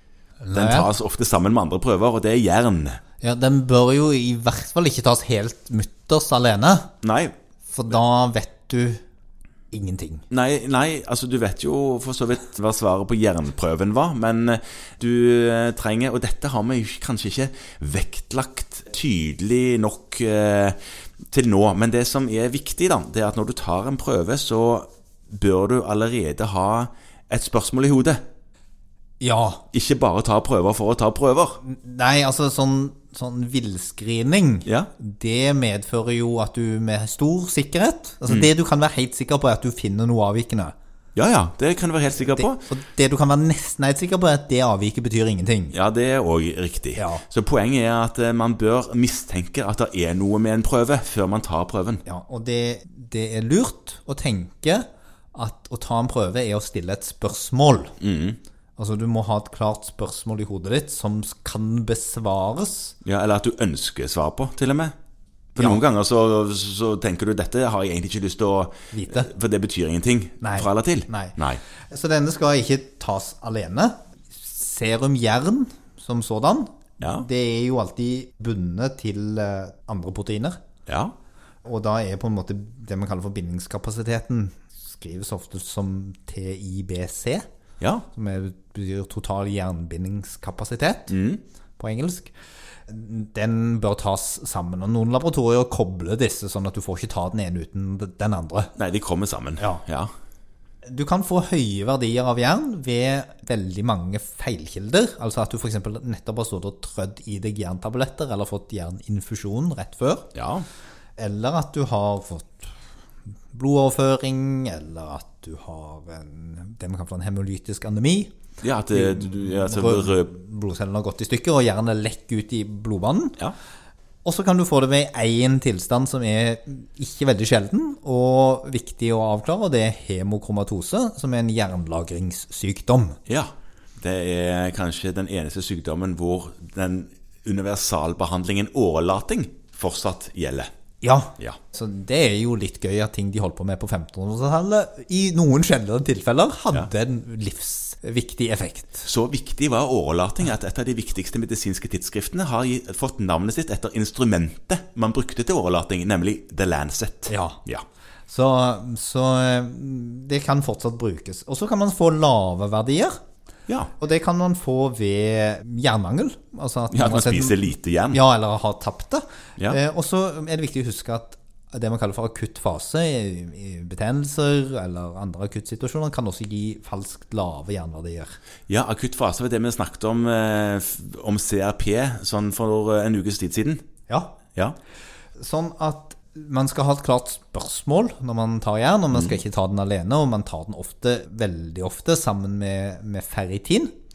Den Nei. tas ofte sammen med andre prøver, og det er jern. Ja, den bør jo i hvert fall ikke tas helt mutters alene, Nei, for da vet du ingenting. Nei, nei, altså du vet jo for så vidt hva svaret på jernprøven var, men du eh, trenger, og dette har vi jo kanskje ikke vektlagt tydelig nok eh, til nå, men det som er viktig da, det er at når du tar en prøve, så bør du allerede ha et spørsmål i hodet. Ja. Ikke bare ta prøver for å ta prøver. Nei, altså sånn, sånn villscreening, Ja. det medfører jo at du med stor sikkerhet Mm. Altså det du kan være helt sikker på, er at du finner noe avvikende. Ja, ja, det kan du være helt sikker på. Og det du kan være nesten helt sikker på, er at det avviket betyr ingenting. Ja, det er òg riktig. Ja. Så poenget er at eh, man bør mistenke at det er noe med en prøve, før man tar prøven. Ja, og det, det er lurt å tenke at å ta en prøve er å stille et spørsmål. Altså du må ha et klart spørsmål i hodet ditt som kan besvares. Ja, eller at du ønsker svar på, til og med. For noen ganger så, så tenker du dette har jeg egentlig ikke lyst til å Vite. For det betyr ingenting Nei. fra eller til. Nei. Så denne skal ikke tas alene. Serum jern som sådan, Ja. det er jo alltid bundet til eh, andre proteiner. Ja. Og da er på en måte det man kaller for bindingskapasiteten skrives ofte som TIBC. ja. som er, betyr total jernbindingskapasitet på engelsk, den bør tas sammen. Og noen laboratorier kobler disse, sånn at du får ikke ta den ene uten den andre. Nei, de kommer sammen. Ja. ja. Du kan få høye verdier av jern ved veldig mange feilkilder. Altså at du f.eks. nettopp har stått og trødd i deg jerntabletter eller fått jerninfusjon rett før. Ja. Eller at du har fått blodoverføring, eller at du har en, det man kan få en hemolytisk anemi. Ja, at eh, du, du altså, rød blodcellene har gått i stykker, og jernet lekker ut i blodbanen. Ja. Og så kan du få det ved én tilstand som er ikke veldig sjelden og viktig å avklare, og det er hemokromatose, som er en jernlagringssykdom. ja. Det er kanskje den eneste sykdommen hvor den universalbehandlingen årelating fortsatt gjelder. Ja. Ja. Så det er jo litt gøy at ting de holdt på med på 1500-tallet, i noen sjeldne tilfeller hadde en livsviktig effekt. Så viktig var årelating at et av de viktigste medisinske tidsskriftene har gi- fått navnet sitt etter instrumentet man brukte til årelating, nemlig The Lancet. Ja. Ja. Så, så eh, det kan fortsatt brukes. Og så kan man få lave verdier. Ja, Og det kan man få ved jernmangel. Altså at ja at har man sett- spiser lite jern. Ja, eller har tapt det. Ja. Eh, og så er det viktig å huske at det man kaller for akutt fase, i- i betennelser eller andre akuttsituasjoner, kan også gi falskt lave jernverdier. Ja, akutt fase var det vi snakket om, eh, f- om CRP sånn for eh, en ukes tid siden. Ja. Ja. Sånn at man skal ha et klart spørsmål når man tar jern, og man Mm. skal ikke ta den alene, og man tar den ofte, veldig ofte, sammen med, med ferritin,